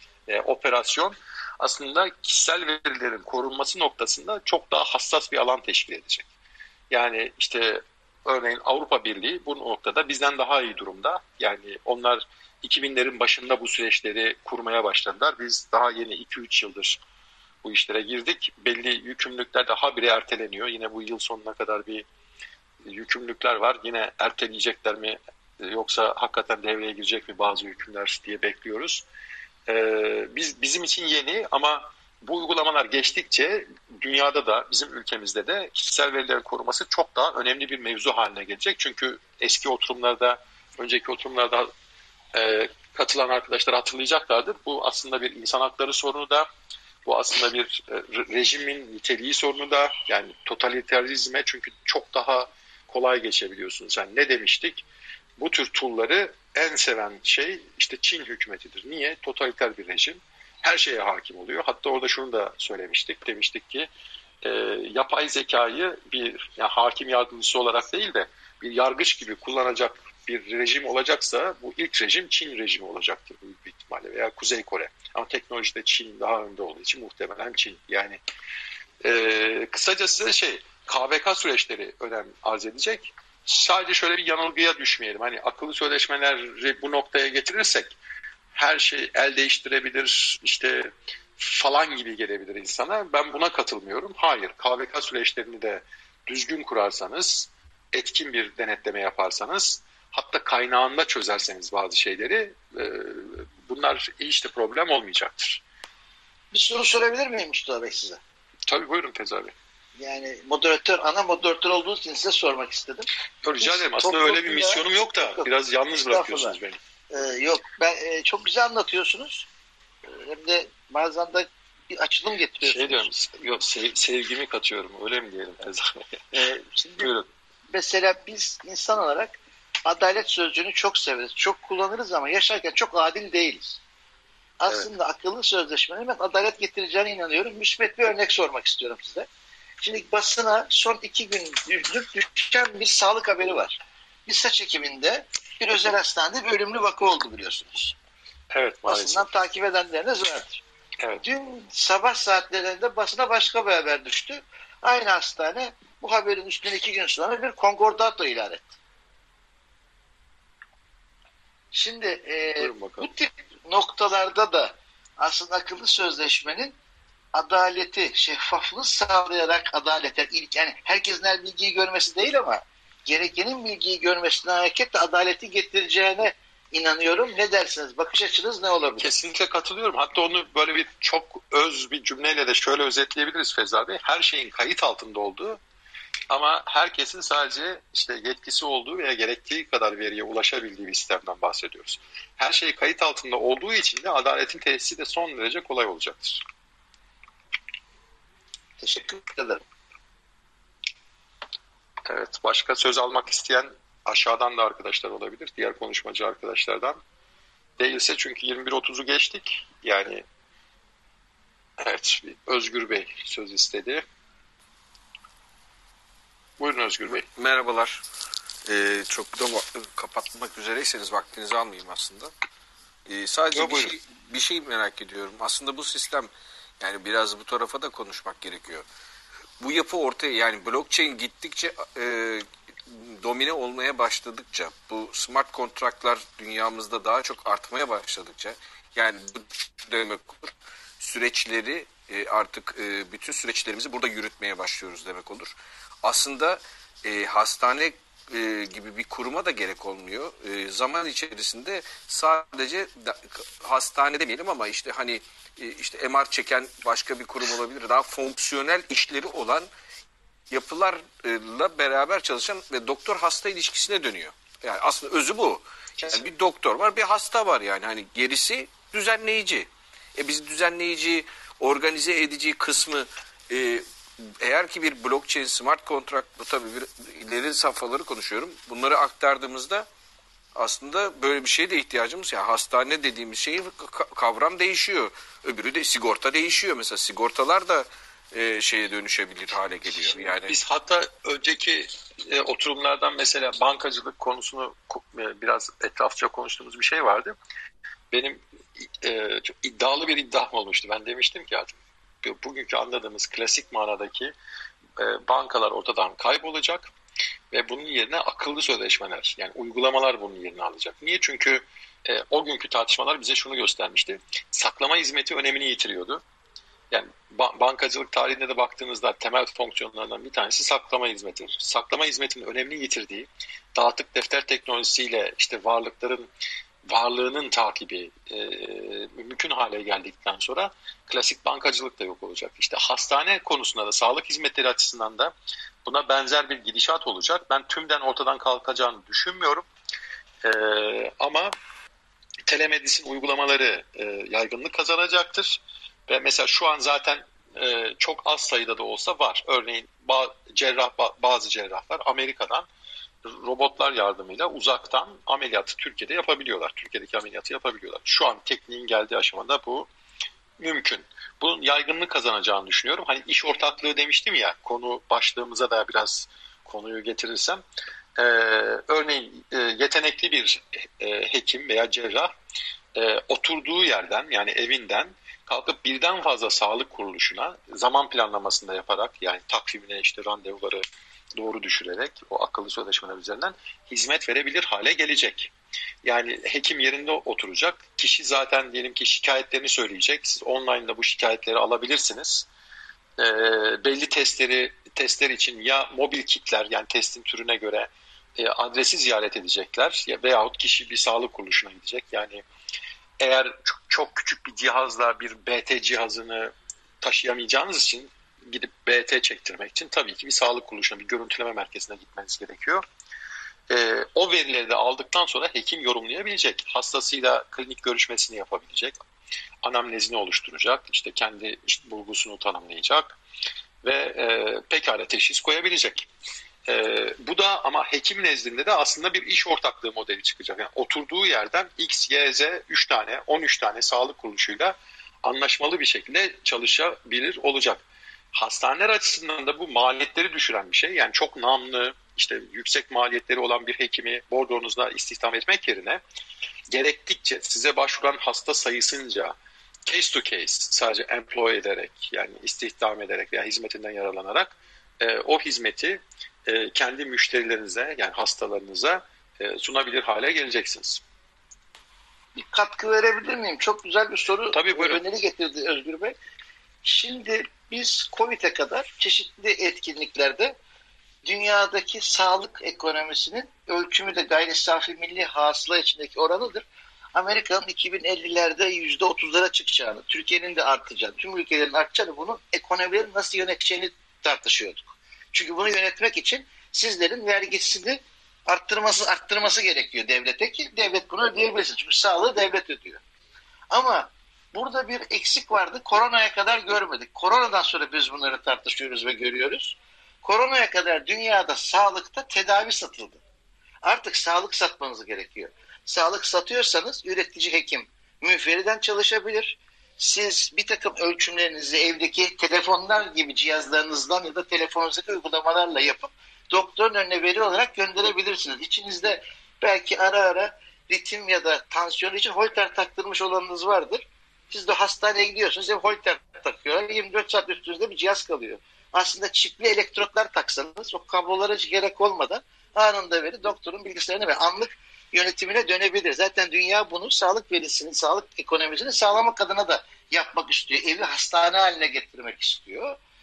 e, operasyon aslında kişisel verilerin korunması noktasında çok daha hassas bir alan teşkil edecek. Yani işte örneğin Avrupa Birliği bu noktada bizden daha iyi durumda. Yani onlar 2000'lerin başında bu süreçleri kurmaya başladılar. Biz daha yeni 2-3 yıldır bu işlere girdik. Belli yükümlülükler daha bile erteleniyor. Yine bu yıl sonuna kadar bir yükümlülükler var. Yine erteleyecekler mi yoksa hakikaten devreye girecek mi bazı hükümler diye bekliyoruz. Ee, biz bizim için yeni ama bu uygulamalar geçtikçe dünyada da bizim ülkemizde de kişisel verilerin koruması çok daha önemli bir mevzu haline gelecek. Çünkü eski oturumlarda, önceki oturumlarda e, katılan arkadaşlar hatırlayacaklardır. Bu aslında bir insan hakları sorunu da bu aslında bir e, rejimin niteliği sorunu da yani totalitarizme çünkü çok daha kolay geçebiliyorsunuz. Yani ne demiştik? Bu tür tool'ları en seven şey işte Çin hükümetidir. Niye? Totaliter bir rejim. Her şeye hakim oluyor. Hatta orada şunu da söylemiştik. Demiştik ki e, yapay zekayı bir yani hakim yardımcısı olarak değil de bir yargıç gibi kullanacak bir rejim olacaksa bu ilk rejim Çin rejimi olacaktır büyük bir ihtimalle veya Kuzey Kore. Ama teknolojide Çin daha önde olduğu için muhtemelen Çin. Yani e, kısacası şey KVK süreçleri önem arz edecek. Sadece şöyle bir yanılgıya düşmeyelim. Hani akıllı sözleşmeleri bu noktaya getirirsek her şey el değiştirebilir işte falan gibi gelebilir insana. Ben buna katılmıyorum. Hayır KVK süreçlerini de düzgün kurarsanız etkin bir denetleme yaparsanız hatta kaynağında çözerseniz bazı şeyleri e, bunlar hiç de problem olmayacaktır. Bir soru sorabilir miyim Mustafa Bey size? Tabii buyurun Feza Bey. Yani moderatör, ana moderatör olduğunuz için size sormak istedim. Rica ederim. Aslında öyle bir misyonum yok da biraz yalnız bırakıyorsunuz beni. Ee, yok. Ben e, çok güzel anlatıyorsunuz. Ee, hem de bazen de bir açılım getiriyorsunuz. Şey diyorum, yok, sev, sevgimi katıyorum. Öyle mi diyelim Bey? Ee, şimdi Buyurun. Mesela biz insan olarak adalet sözcüğünü çok severiz, çok kullanırız ama yaşarken çok adil değiliz. Aslında evet. akıllı sözleşmenin ben adalet getireceğine inanıyorum. Müsbet bir örnek sormak istiyorum size. Şimdi basına son iki gündür düşen bir sağlık haberi var. Bir saç ekiminde bir özel hastanede bir ölümlü vaka oldu biliyorsunuz. Evet maalesef. Basından takip edenleriniz vardır. Evet. Dün sabah saatlerinde basına başka bir haber düştü. Aynı hastane bu haberin üstüne iki gün sonra bir konkordato ilan etti. Şimdi e, bu tip noktalarda da aslında akıllı sözleşmenin adaleti, şeffaflığı sağlayarak adalet, yani ilk yani herkesin her bilgiyi görmesi değil ama gerekenin bilgiyi görmesine hareketle adaleti getireceğine inanıyorum. Ne dersiniz? Bakış açınız ne olabilir? Kesinlikle katılıyorum. Hatta onu böyle bir çok öz bir cümleyle de şöyle özetleyebiliriz Feza Bey. Her şeyin kayıt altında olduğu ama herkesin sadece işte yetkisi olduğu veya gerektiği kadar veriye ulaşabildiği bir sistemden bahsediyoruz. Her şey kayıt altında olduğu için de adaletin tesisi de son derece kolay olacaktır. Teşekkür ederim. Evet, başka söz almak isteyen aşağıdan da arkadaşlar olabilir. Diğer konuşmacı arkadaşlardan. Değilse çünkü 21.30'u geçtik. Yani evet, Özgür Bey söz istedi. Buyurun Özgür Bey. Merhabalar. Ee, çok da kapatmak üzereyseniz vaktinizi almayayım aslında. Ee, sadece Yo, bir şey, bir şey merak ediyorum. Aslında bu sistem yani biraz bu tarafa da konuşmak gerekiyor. Bu yapı ortaya yani blockchain gittikçe e, domine olmaya başladıkça bu smart kontratlar dünyamızda daha çok artmaya başladıkça yani bu demek olur süreçleri e, artık e, bütün süreçlerimizi burada yürütmeye başlıyoruz demek olur. Aslında e, hastane e, gibi bir kuruma da gerek olmuyor. E, zaman içerisinde sadece da, hastane demeyelim ama işte hani e, işte MR çeken başka bir kurum olabilir. Daha fonksiyonel işleri olan yapılarla beraber çalışan ve doktor hasta ilişkisine dönüyor. Yani aslında özü bu. Yani bir doktor var, bir hasta var yani. Hani gerisi düzenleyici. E biz düzenleyici, organize edici kısmı e, eğer ki bir blockchain smart contract bu tabii bir ileri safhaları konuşuyorum. Bunları aktardığımızda aslında böyle bir şeye de ihtiyacımız ya yani hastane dediğimiz şeyin kavram değişiyor. Öbürü de sigorta değişiyor mesela sigortalar da e, şeye dönüşebilir hale geliyor. Yani biz hatta önceki e, oturumlardan mesela bankacılık konusunu e, biraz etrafça konuştuğumuz bir şey vardı. Benim e, çok iddialı bir iddiam olmuştu. Ben demiştim ki artık bugünkü anladığımız klasik manadaki e, bankalar ortadan kaybolacak ve bunun yerine akıllı sözleşmeler yani uygulamalar bunun yerini alacak. Niye? Çünkü e, o günkü tartışmalar bize şunu göstermişti. Saklama hizmeti önemini yitiriyordu. Yani ba bankacılık tarihine de baktığınızda temel fonksiyonlarından bir tanesi saklama hizmetidir. Saklama hizmetinin önemini yitirdiği, dağıtık defter teknolojisiyle işte varlıkların varlığının takibi e, mümkün hale geldikten sonra klasik bankacılık da yok olacak. İşte hastane konusunda da sağlık hizmetleri açısından da buna benzer bir gidişat olacak. Ben tümden ortadan kalkacağını düşünmüyorum. E, ama telemedisin uygulamaları e, yaygınlık kazanacaktır. Ve mesela şu an zaten e, çok az sayıda da olsa var. Örneğin ba cerrah bazı cerrahlar Amerika'dan robotlar yardımıyla uzaktan ameliyatı Türkiye'de yapabiliyorlar. Türkiye'deki ameliyatı yapabiliyorlar. Şu an tekniğin geldiği aşamada bu mümkün. Bunun yaygınlık kazanacağını düşünüyorum. Hani iş ortaklığı demiştim ya konu başlığımıza da biraz konuyu getirirsem. Ee, örneğin e, yetenekli bir e, hekim veya cerrah e, oturduğu yerden yani evinden kalkıp birden fazla sağlık kuruluşuna zaman planlamasında yaparak yani takvimine işte randevuları doğru düşürerek o akıllı sözleşmeler üzerinden hizmet verebilir hale gelecek. Yani hekim yerinde oturacak. Kişi zaten diyelim ki şikayetlerini söyleyecek. Siz online'da bu şikayetleri alabilirsiniz. E, belli testleri testler için ya mobil kitler yani testin türüne göre e, adresi ziyaret edecekler ya veyahut kişi bir sağlık kuruluşuna gidecek. Yani eğer çok, çok küçük bir cihazla bir BT cihazını taşıyamayacağınız için gidip BT çektirmek için tabii ki bir sağlık kuruluşuna, bir görüntüleme merkezine gitmeniz gerekiyor. E, o verileri de aldıktan sonra hekim yorumlayabilecek. Hastasıyla klinik görüşmesini yapabilecek. Anamnezini oluşturacak. işte kendi bulgusunu tanımlayacak. Ve e, pekala teşhis koyabilecek. E, bu da ama hekim nezdinde de aslında bir iş ortaklığı modeli çıkacak. Yani oturduğu yerden X, Y, Z 3 tane, 13 tane sağlık kuruluşuyla anlaşmalı bir şekilde çalışabilir olacak. Hastaneler açısından da bu maliyetleri düşüren bir şey. Yani çok namlı, işte yüksek maliyetleri olan bir hekimi bordronuzda istihdam etmek yerine gerektikçe size başvuran hasta sayısınca case to case sadece employ ederek yani istihdam ederek veya hizmetinden yararlanarak e, o hizmeti e, kendi müşterilerinize yani hastalarınıza e, sunabilir hale geleceksiniz. Bir katkı verebilir miyim? Çok güzel bir soru Tabii, buyurun. öneri getirdi Özgür Bey. Şimdi biz COVID'e kadar çeşitli etkinliklerde dünyadaki sağlık ekonomisinin ölçümü de gayri safi milli hasıla içindeki oranıdır. Amerika'nın 2050'lerde %30'lara çıkacağını, Türkiye'nin de artacağını, tüm ülkelerin artacağını, bunun ekonomilerin nasıl yöneteceğini tartışıyorduk. Çünkü bunu yönetmek için sizlerin vergisini arttırması arttırması gerekiyor devlete ki devlet bunu ödeyebilsin. Çünkü sağlığı devlet ödüyor. Ama burada bir eksik vardı. Koronaya kadar görmedik. Koronadan sonra biz bunları tartışıyoruz ve görüyoruz. Koronaya kadar dünyada sağlıkta tedavi satıldı. Artık sağlık satmanız gerekiyor. Sağlık satıyorsanız üretici hekim müferiden çalışabilir. Siz bir takım ölçümlerinizi evdeki telefonlar gibi cihazlarınızdan ya da telefonunuzdaki uygulamalarla yapıp doktorun önüne veri olarak gönderebilirsiniz. İçinizde belki ara ara ritim ya da tansiyon için holter taktırmış olanınız vardır. Siz de hastaneye gidiyorsunuz, hem holter takıyor. 24 saat üstünüzde bir cihaz kalıyor. Aslında çipli elektrotlar taksanız o kablolara hiç gerek olmadan anında veri doktorun bilgisayarına ve anlık yönetimine dönebilir. Zaten dünya bunu sağlık verisini, sağlık ekonomisini sağlamak adına da yapmak istiyor. Evi hastane haline getirmek istiyor.